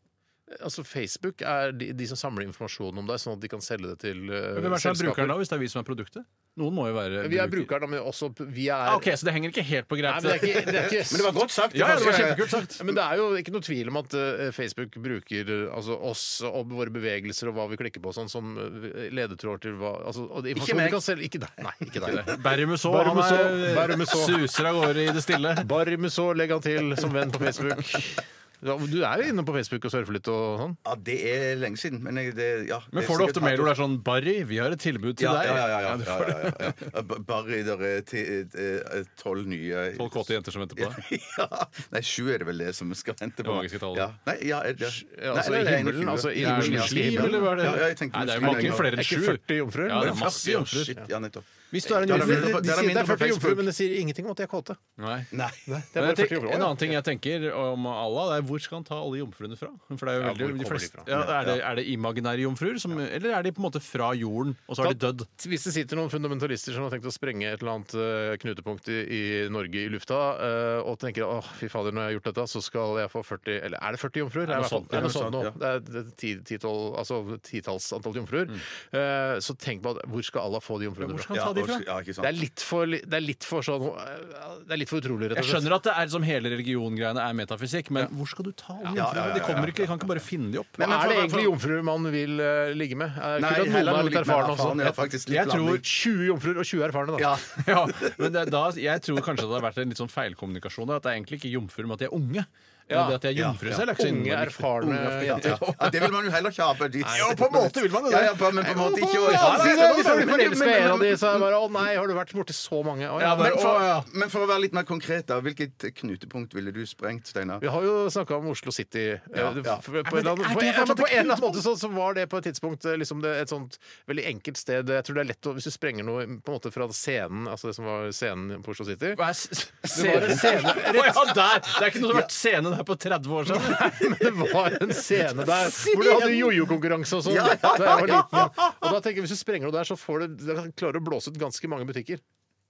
Altså, Facebook er de, de som samler informasjon om deg, sånn at de kan selge det til uh, Hvem er det som er brukeren da, hvis det er vi som er produktet? Noen må jo være Vi er brukeren, da, men også vi er Ah, ok, Så det henger ikke helt på Nei, greit? men det er ikke, det er ikke Men det var godt sagt. Ja, ja, det var kjempekult sagt. Men det er jo ikke noe tvil om at eh, Facebook bruker eh, altså, oss og våre bevegelser og hva vi klikker på og sånn, som eh, ledetråder til hva altså, og det- informasjon meg. vi kan selge- Ikke deg. Nei, ikke deg. Bermuså, han Bermuså, er, Bermuså. suser av gårde i det stille. Barmuså legger han til som venn på Facebook. Ja, Du er jo inne på Facebook og surfer litt og sånn. Ja, det er lenge siden. Men, jeg, det, ja, Men får du ofte mail hvor det er sånn 'Barry, vi har et tilbud til ja, deg'? ja, ja, ja, ja, du ja, får det. ja, ja, ja. B- Barry, der er ti- eh, tolv nye Tolv kåte jenter som venter på deg. Ja. Nei, sju er det vel det som skal vente på. Hvor mange skal tale? Ja. Nei, ja, er det, Ja, altså, nei, det er i en himmelen, tjue. altså, Ja, i Er du himmelen, muslim, muslim, eller hva er det? Ja, ja, jeg tenkte Nei, det er jo muslim, mange ja. flere Er enn ikke sju. 40 jomfruer? Ja, det er masse Shit, jomfruer. Ja, nettopp. Hvis du er en Ja, De, det er mindre sier jomfru på- det det er mindre er på 40 jomfruer, Facebook. men det sier ingenting om at de er kåte. Nei. Nei. Det er Men bare 40 jeg tenker, jomfruer, en ja. annen ting jeg tenker om Allah, det er hvor skal han ta alle jomfruene fra? For det er jo Ja, veldig, hvor de kommer de fleste, fra? ja, er, det, er det imaginære jomfruer, som, eller er de på en måte fra jorden, og så har de Da- dødd? Hvis det sitter noen fundamentalister som har tenkt å sprenge et eller annet eh, knutepunkt i, i Norge i lufta, eh, og tenker åh, fy fader, når jeg har gjort dette, så skal jeg få 40 Eller er det 40 jomfruer? Det er noe i hvert fall- sånt, det er noe ja. sånt nå. Det er det er ti- titall- altså, titalls antall jomfruer. Mm. Eh, Så tenk på at hvor skal Allah få de jomfruene Hvor fra? skal han ta de fra? Ja, ikke sant. Det er litt for, li- det er litt for sånn eh, Det er litt for utrolig, rett Jeg og slett. skjønner at det er som hele religiongreiene er metafysikk, men hvor skal du ta alle Ja, ja, jomfruene? ja, De ja, kommer ja, ikke, de kan ikke bare finne de opp. Men- men er det for- egentlig for- jomfruer man vil eh, ligge med? Eh, Nei, Kunne heller noen er noe litt litt mer erfarne også. erfaren, ja, faktisk litt Jeg tror- blanding. 20 jomfruer og 20 erfarne, da. Ja. Ja, men det, er da, jeg tror kanskje det har vært en litt sånn feilkommunikasjon. da, At det er egentlig ikke jomfruer, men at de er unge. Men det at jeg er jomfru, så er lakse innmari Unge, viktig. erfarne Ja, jenter. det vil man jo heller ikke ha på de Jo, på en måte vil man jo det. Ja, ja, på, men på en måte ikke Ja, Ja, men- si det, men- Hvis jeg blir men- forelska i men- en av de, så er jeg bare Å nei, har du vært borti så mange? Å, ja. Ja, Men bare, for, å, ja. men for å være litt mer konkret, da. Hvilket knutepunkt ville du sprengt, Steinar? Vi har jo snakka om Oslo City. eh, ja. f- På, en eller annen- på, en- ja, men på en eller annen måte så, så var det på et tidspunkt eh, liksom det, et sånt veldig enkelt sted. Jeg tror det er lett å, Hvis du sprenger noe på en måte fra scenen, altså det som var scenen på Oslo City Hva er s- scene? scene. Å ja, der! Det er ikke noe som har vært scene der på 30 år siden. Men det var en scene der hvor du hadde jojo-konkurranse og sånn. Da jeg var liten, ja. Og da tenker jeg hvis du sprenger noe der, så får du, du klarer å blåse ut ganske mange butikker.